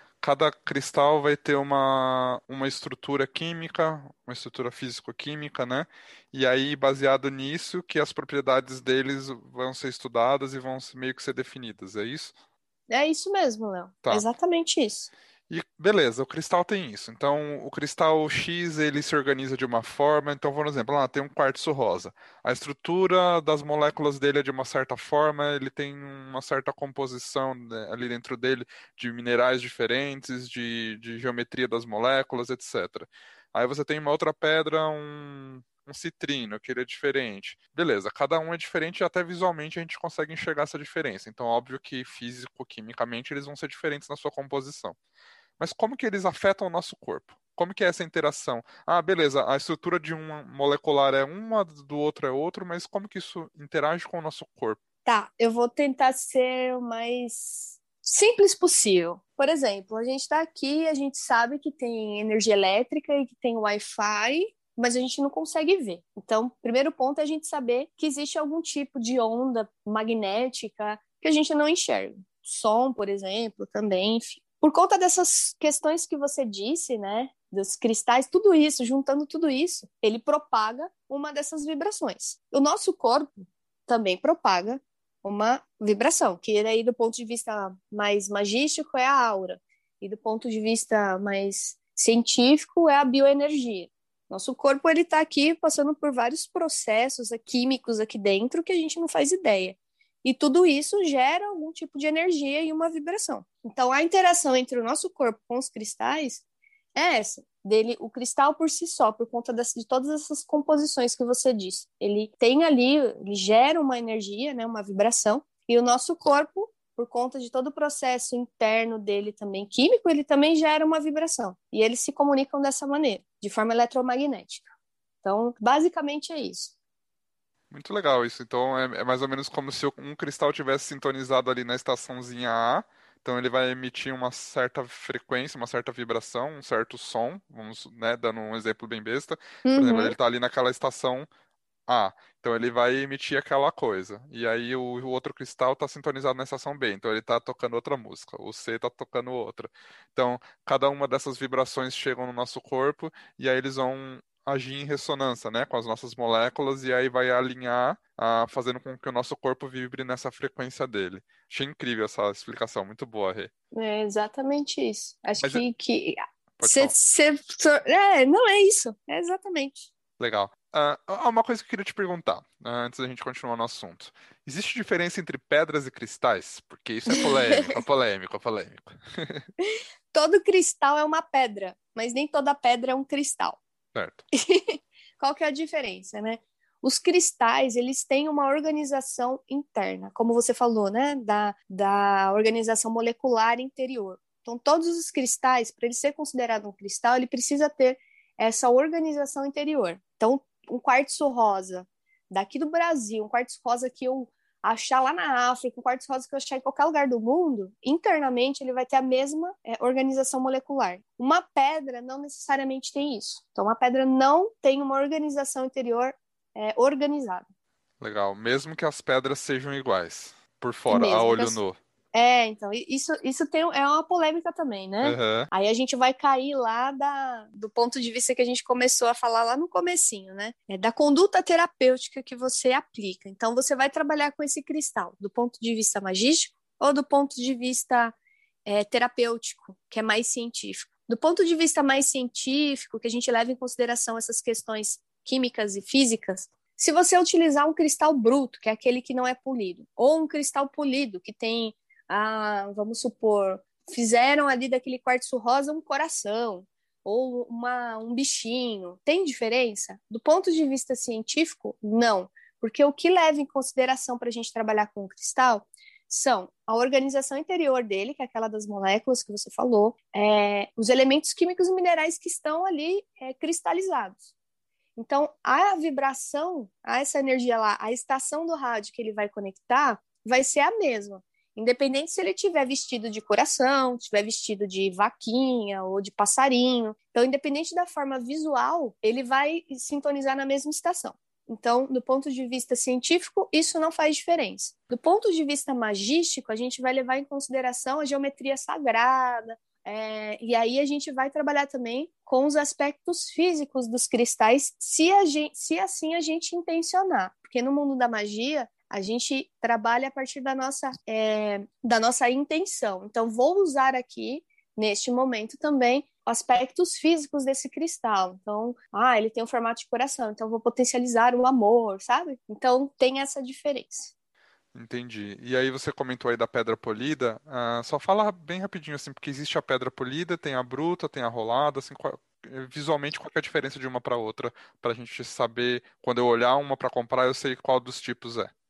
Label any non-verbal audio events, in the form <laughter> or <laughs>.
cada cristal vai ter uma, uma estrutura química, uma estrutura físico-química, né? E aí, baseado nisso, que as propriedades deles vão ser estudadas e vão meio que ser definidas, é isso? É isso mesmo, Léo. Tá. exatamente isso. E beleza, o cristal tem isso. Então, o cristal X ele se organiza de uma forma. Então, por exemplo, lá tem um quartzo rosa. A estrutura das moléculas dele é de uma certa forma, ele tem uma certa composição né, ali dentro dele de minerais diferentes, de, de geometria das moléculas, etc. Aí você tem uma outra pedra, um, um citrino, que ele é diferente. Beleza, cada um é diferente e até visualmente a gente consegue enxergar essa diferença. Então, óbvio que físico, quimicamente, eles vão ser diferentes na sua composição. Mas como que eles afetam o nosso corpo? Como que é essa interação? Ah, beleza, a estrutura de um molecular é uma, do outro é outro, mas como que isso interage com o nosso corpo? Tá, eu vou tentar ser o mais simples possível. Por exemplo, a gente está aqui, a gente sabe que tem energia elétrica e que tem Wi-Fi, mas a gente não consegue ver. Então, primeiro ponto é a gente saber que existe algum tipo de onda magnética que a gente não enxerga. Som, por exemplo, também, enfim. Por conta dessas questões que você disse, né, dos cristais, tudo isso, juntando tudo isso, ele propaga uma dessas vibrações. O nosso corpo também propaga uma vibração, que aí do ponto de vista mais magístico é a aura, e do ponto de vista mais científico é a bioenergia. Nosso corpo ele está aqui passando por vários processos químicos aqui dentro que a gente não faz ideia. E tudo isso gera algum tipo de energia e uma vibração. Então a interação entre o nosso corpo com os cristais é essa. Dele, o cristal por si só, por conta de, de todas essas composições que você disse. Ele tem ali, ele gera uma energia, né, uma vibração, e o nosso corpo, por conta de todo o processo interno dele também químico, ele também gera uma vibração. E eles se comunicam dessa maneira, de forma eletromagnética. Então, basicamente é isso. Muito legal isso. Então, é, é mais ou menos como se um cristal tivesse sintonizado ali na estaçãozinha A então ele vai emitir uma certa frequência, uma certa vibração, um certo som, vamos, né, dando um exemplo bem besta. Por uhum. exemplo, ele está ali naquela estação A, então ele vai emitir aquela coisa. E aí o, o outro cristal está sintonizado na estação B, então ele está tocando outra música. O C está tocando outra. Então cada uma dessas vibrações chegam no nosso corpo e aí eles vão agir em ressonância, né, com as nossas moléculas e aí vai alinhar, ah, fazendo com que o nosso corpo vibre nessa frequência dele. Achei incrível essa explicação, muito boa, Rê. É exatamente isso. Acho Mas, que, é que... Cê, cê, é, não é isso, é exatamente. Legal. Uh, uma coisa que eu queria te perguntar, uh, antes da gente continuar no assunto. Existe diferença entre pedras e cristais? Porque isso é polêmico, é <laughs> polêmico, é polêmico. <laughs> Todo cristal é uma pedra, mas nem toda pedra é um cristal. Certo. <laughs> Qual que é a diferença, né? Os cristais, eles têm uma organização interna, como você falou, né? Da, da organização molecular interior. Então, todos os cristais, para ele ser considerado um cristal, ele precisa ter essa organização interior. Então, um quartzo rosa daqui do Brasil, um quartzo rosa que eu achar lá na África, um quartzo rosa que eu achar em qualquer lugar do mundo, internamente ele vai ter a mesma é, organização molecular. Uma pedra não necessariamente tem isso. Então, uma pedra não tem uma organização interior é, organizada. Legal. Mesmo que as pedras sejam iguais, por fora, Mesmo a olho as... nu. É, então, isso, isso tem, é uma polêmica também, né? Uhum. Aí a gente vai cair lá da, do ponto de vista que a gente começou a falar lá no comecinho, né? É da conduta terapêutica que você aplica. Então, você vai trabalhar com esse cristal do ponto de vista magístico ou do ponto de vista é, terapêutico, que é mais científico. Do ponto de vista mais científico, que a gente leva em consideração essas questões químicas e físicas, se você utilizar um cristal bruto, que é aquele que não é polido, ou um cristal polido, que tem ah, vamos supor, fizeram ali daquele quartzo rosa um coração ou uma, um bichinho. Tem diferença? Do ponto de vista científico, não. Porque o que leva em consideração para a gente trabalhar com o cristal são a organização interior dele, que é aquela das moléculas que você falou, é, os elementos químicos e minerais que estão ali é, cristalizados. Então, a vibração, a essa energia lá, a estação do rádio que ele vai conectar, vai ser a mesma. Independente se ele tiver vestido de coração, tiver vestido de vaquinha ou de passarinho. Então, independente da forma visual, ele vai sintonizar na mesma estação. Então, do ponto de vista científico, isso não faz diferença. Do ponto de vista magístico, a gente vai levar em consideração a geometria sagrada, é, e aí a gente vai trabalhar também com os aspectos físicos dos cristais, se, gente, se assim a gente intencionar. Porque no mundo da magia, a gente trabalha a partir da nossa, é, da nossa intenção. Então, vou usar aqui, neste momento também, aspectos físicos desse cristal. Então, ah, ele tem um formato de coração, então vou potencializar o amor, sabe? Então, tem essa diferença. Entendi. E aí você comentou aí da pedra polida, uh, só fala bem rapidinho assim, porque existe a pedra polida, tem a bruta, tem a rolada, assim, qual, visualmente qual é a diferença de uma para outra, para a gente saber, quando eu olhar uma para comprar, eu sei qual dos tipos é.